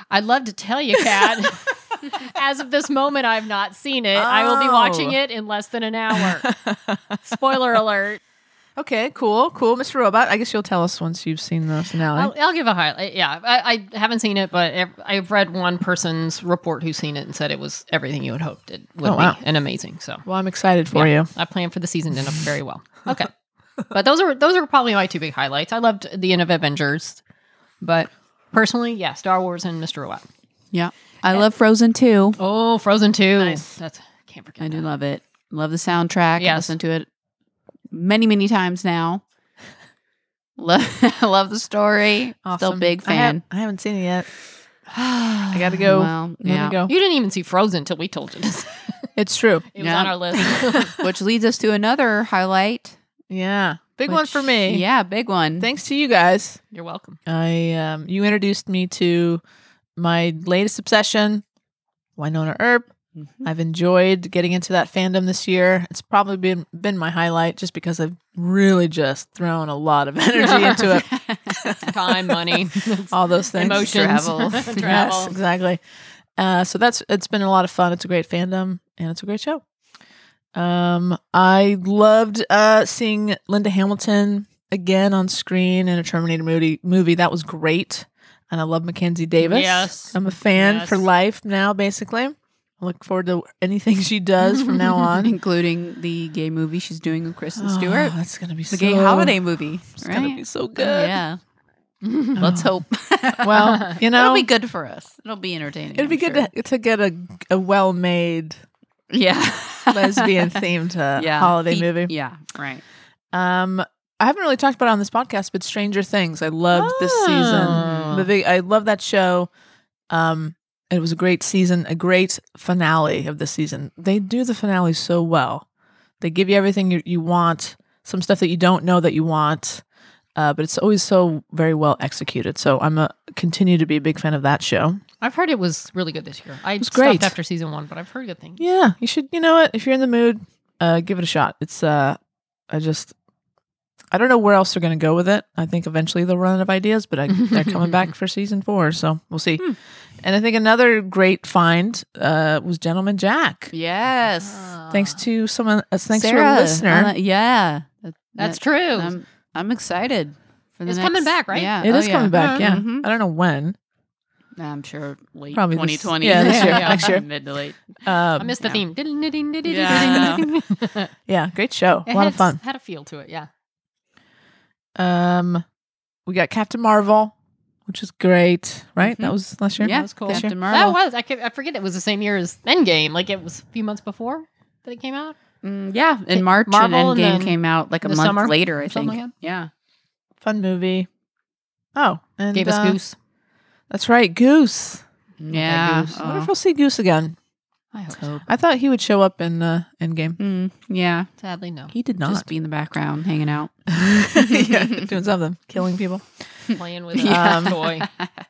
i'd love to tell you kat as of this moment i've not seen it i will be Oh. watching it in less than an hour spoiler alert okay, cool, cool. Mr. Robot, I guess you'll tell us once you've seen the finale. I'll, I'll give a highlight yeah I, I haven't seen it but ev- i've read one person's report who's seen it and said it was everything you had hoped it would Oh, wow. be and amazing so well, I'm excited for you. I planned for the season to end up very well. Okay. but those are those are probably my two big highlights. I loved the end of Avengers, but personally, yeah, Star Wars and Mr. Robot. Yeah. I love Frozen too. Oh, Frozen 2. That's can't forget. I do that. love it. Love the soundtrack. I Yes. listen to it many, many times now. Love, love the story. Still Awesome. big I have- fan. I, haven't seen it yet. I gotta go. Well, Let me yeah. go. You didn't even see Frozen until we told you this. It's true. It was Yeah. on our list. Which leads us to another highlight. Yeah. Big one which- for me. Yeah, big one. Thanks to you guys. You're welcome. I um, you introduced me to my latest obsession, Winona Earp. Mhm. I've enjoyed getting into that fandom this year. It's probably been been my highlight just because I've really just thrown a lot of energy into it. Time, money, All those things. emotions, Travel. Yes, travel. exactly. Uh, so that's it's been a lot of fun. It's a great fandom and it's a great show. Um, I loved uh, seeing Linda Hamilton again on screen in a Terminator movie. Movie that was great, and I love Mackenzie Davis. Yes. I'm a fan Yes. for life now. Basically, I look forward to anything she does from now on. Including the gay movie she's doing with Kristen Stewart. Oh, that's gonna be the so, gay holiday movie. It's Right? Oh, gonna be so good. Yeah. Let's hope. Well, you know, It'll be good for us. It'll be entertaining. it'd be I'm good sure. to, to get a a well made Yeah. lesbian themed uh, Yeah. holiday Fe- movie. Yeah. Right. Um, I haven't really talked about it on this podcast, but Stranger Things. I loved this Oh. season. The big, I love that show. Um, it was a great season, a great finale of the season. They do the finale so well. They give you everything you, you want, some stuff that you don't know that you want, uh, but it's always so very well executed. So I'm a continue to be a big fan of that show. I've heard it was really good this year. I was stopped great. after season one, but I've heard good things. Yeah, you should. You know what? If you're in the mood, uh, give it a shot. It's uh, I just, I don't know where else they're gonna go with it. I think eventually they'll run out of ideas, but I, they're coming back for season four, so we'll see. Hmm. And I think another great find uh, was Gentleman Jack. Yes. Ah. Thanks to someone, uh, Ah. thanks Sarah, to a listener. uh, yeah. That- That's that- true. I'm, I'm excited. For the It's next- coming back, right? Yeah. it is Oh, yeah. Mm-hmm. coming back. Yeah, Mhm. I don't know when. I'm sure late Probably this- 2020. yeah, this year, next year. Mid to late. Um, I missed the yeah. theme. Yeah, I Yeah. yeah, great show. A It lot had, of fun. had a feel to it, yeah. Um, we got Captain Marvel, which is great, right? Mhm. That was last year. Yeah, Mm-hmm. that was cool. This year? Captain That Marvel. was, I, could, I forget it was the same year as Endgame. Like it was a few months before that it came out. Mm, yeah, It- in March, Marvel and and Endgame then came out like a the month summer, later, I something think. like yeah, Fun movie. Oh, and Gave us uh, Goose. That's right, Goose. Oh, yeah. Goose. I wonder if Oh. we'll see Goose again. I hope so. Hope. I thought he would show up in uh, Endgame. Mm, yeah, Sadly, no. He did just not. be in the background, hanging out. yeah, doing something, killing people. Playing with a Yeah. toy.